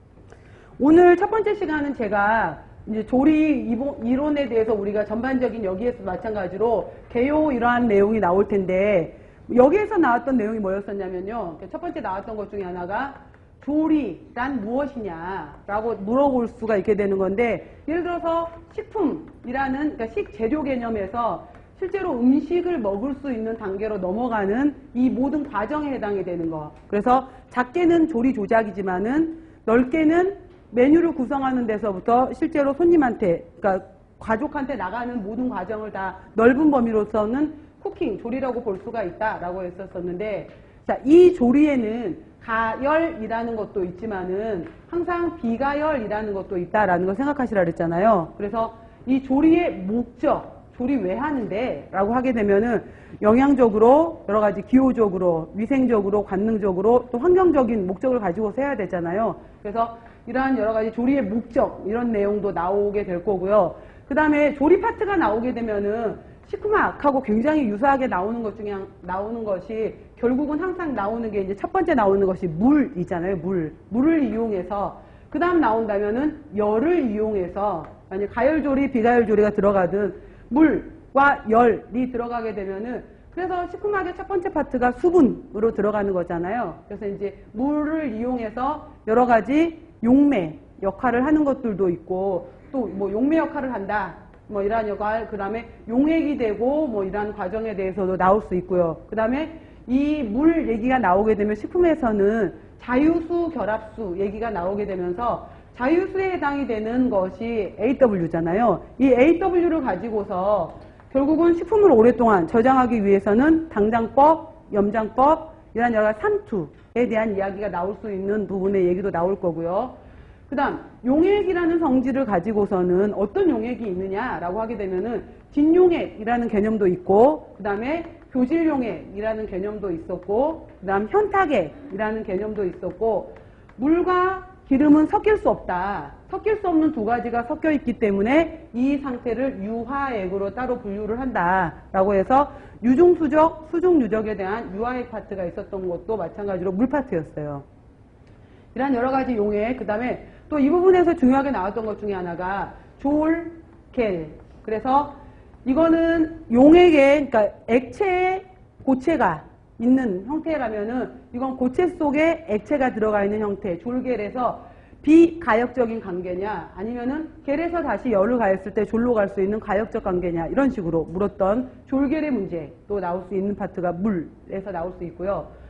오늘 첫 번째 시간은 제가 이제 조리 이론에 대해서 우리가 전반적인 여기에서 마찬가지로 개요 이러한 내용이 나올 텐데 여기에서 나왔던 내용이 뭐였었냐면요. 첫 번째 나왔던 것 중에 하나가 조리란 무엇이냐라고 물어볼 수가 있게 되는 건데 예를 들어서 식품이라는 그러니까 식재료 개념에서 실제로 음식을 먹을 수 있는 단계로 넘어가는 이 모든 과정에 해당이 되는 거. 그래서 작게는 조리 조작이지만은 넓게는 메뉴를 구성하는 데서부터 실제로 손님한테 그러니까 가족한테 나가는 모든 과정을 다 넓은 범위로서는 쿠킹, 조리라고 볼 수가 있다라고 했었었는데 자, 이 조리에는 가열이라는 것도 있지만은 항상 비가열이라는 것도 있다라는 걸 생각하시라 그랬잖아요. 그래서 이 조리의 목적, 조리 왜 하는데? 라고 하게 되면은 영양적으로 여러 가지 기호적으로 위생적으로 관능적으로 또 환경적인 목적을 가지고서 해야 되잖아요. 그래서 이러한 여러 가지 조리의 목적 이런 내용도 나오게 될 거고요. 그 다음에 조리 파트가 나오게 되면은 식품학하고 굉장히 유사하게 나오는 것 중에 나오는 것이 결국은 항상 나오는 게 이제 첫 번째 나오는 것이 물이잖아요. 물. 물을 이용해서 그 다음 나온다면은 열을 이용해서 만약 가열조리, 비가열조리가 들어가든 물과 열이 들어가게 되면은 그래서 식품학의 첫 번째 파트가 수분으로 들어가는 거잖아요. 그래서 이제 물을 이용해서 여러 가지 용매 역할을 하는 것들도 있고 또 뭐 용매 역할을 한다. 뭐 이러한 역할, 그 다음에 용액이 되고 뭐 이러한 과정에 대해서도 나올 수 있고요. 그 다음에 이 물 얘기가 나오게 되면 식품에서는 자유수 결합수 얘기가 나오게 되면서 자유수에 해당이 되는 것이 AW잖아요. 이 AW를 가지고서 결국은 식품을 오랫동안 저장하기 위해서는 당장법, 염장법, 이런 여러 삼투에 대한 이야기가 나올 수 있는 부분의 얘기도 나올 거고요. 그 다음 용액이라는 성질을 가지고서는 어떤 용액이 있느냐라고 하게 되면은 진용액이라는 개념도 있고 그 다음에 교질용액이라는 개념도 있었고 그 다음 현탁액이라는 개념도 있었고 물과 기름은 섞일 수 없다. 섞일 수 없는 두 가지가 섞여 있기 때문에 이 상태를 유화액으로 따로 분류를 한다라고 해서 유중수적, 수중유적에 대한 유화액 파트가 있었던 것도 마찬가지로 물 파트였어요. 이러한 여러 가지 용액, 그 다음에 또 이 부분에서 중요하게 나왔던 것 중에 하나가 졸, 겔. 그래서 이거는 용액에, 그러니까 액체에 고체가 있는 형태라면은 이건 고체 속에 액체가 들어가 있는 형태, 졸겔에서 비가역적인 관계냐 아니면은 겔에서 다시 열을 가했을 때 졸로 갈 수 있는 가역적 관계냐 이런 식으로 물었던 졸겔의 문제 또 나올 수 있는 파트가 물에서 나올 수 있고요.